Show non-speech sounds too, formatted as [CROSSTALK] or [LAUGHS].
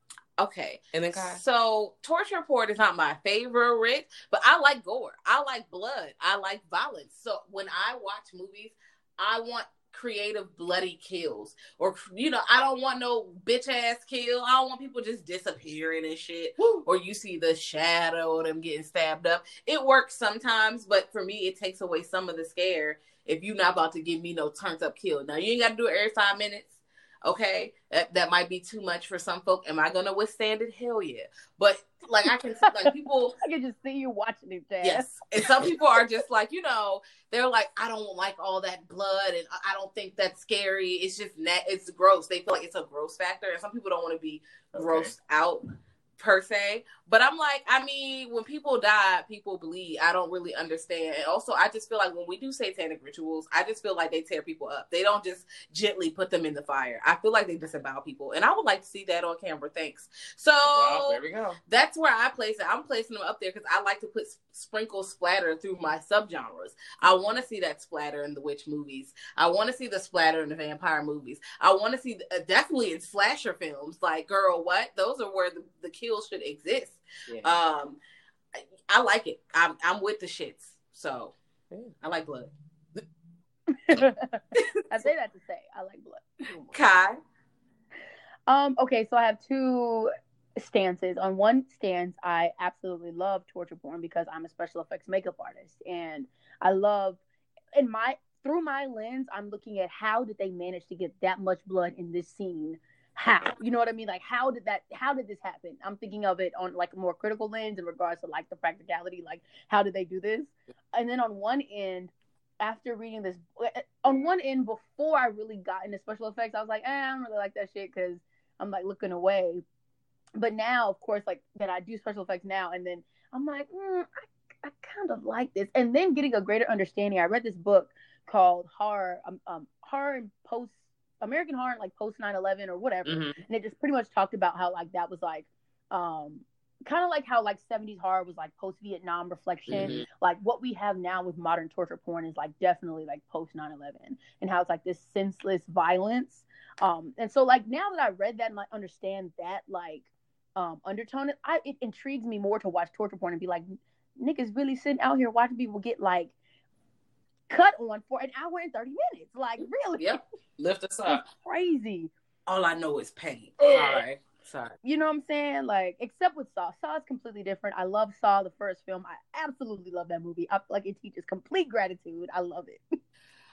Okay. and then Kai? So torture porn is not my favorite, but I like gore. I like blood. I like violence. So when I watch movies, I want creative bloody kills or you know i don't want no bitch ass kill. I don't want people just disappearing and shit. Or you see the shadow of them getting stabbed up. It works sometimes but for me it takes away some of the scare if you're not about to give me no turns up kill. Now you ain't got to do it every five minutes okay that, that might be too much for some folk am i gonna withstand it? Hell yeah. But like i can see like [LAUGHS] people I can just see you watching it, Jazz. yes. And some people are just like you know they're like i don't like all that blood and i I don't think that's scary. It's just net it's gross. They feel like it's a gross factor and some people don't want to be Okay. grossed out per se but i'm like i mean when people die people bleed i don't really understand and also i just feel like when we do satanic rituals i just feel like they tear people up they don't just gently put them in the fire i feel like they disavow people and i would like to see that on camera thanks so there we go. that's where I place it. I'm placing them up there because I like to put sprinkle splatter through my subgenres. I want to see that splatter in the witch movies. I want to see the splatter in the vampire movies. I want to see uh, definitely in slasher films. Like, girl, what? Those are where the, the kills should exist. Yeah. Um, I, I like it. I'm I'm with the shits. So Yeah. I like blood. I say that to say I like blood. Kai, Um, okay, so I have two stances. On one stance, I absolutely love torture porn because I'm a special effects makeup artist and I love in my through my lens, I'm looking at how did they manage to get that much blood in this scene? How? You know what I mean? Like how did that how did this happen? I'm thinking of it on like a more critical lens in regards to like the practicality, like how did they do this? And then on one end, after reading this on one end before I really got into special effects, I was like, eh, I don't really like that shit because I'm like looking away. But now, of course, like that I do special effects now, and then I'm like, mm, I, I kind of like this. And then getting a greater understanding, I read this book called Horror, um, um Horror and Post American Horror, like post 9/11 or whatever, Mhm. and it just pretty much talked about how like that was like, um, kind of like how like 70s horror was like post Vietnam reflection Mhm. like what we have now with modern torture porn is like definitely like post 9-11 and how it's like this senseless violence um and so like now that i read that and like understand that like um undertone I, it intrigues me more to watch torture porn and be like niggas really sitting out here watching people get like cut on for an hour and 30 minutes like really Yep. Lift us up. it's crazy all I know is pain. Ugh. Sorry. Sorry. you know what I'm saying? Like, except with Saw. Saw is completely different. I love Saw, the first film. I absolutely love that movie. I feel like it teaches complete gratitude. I love it.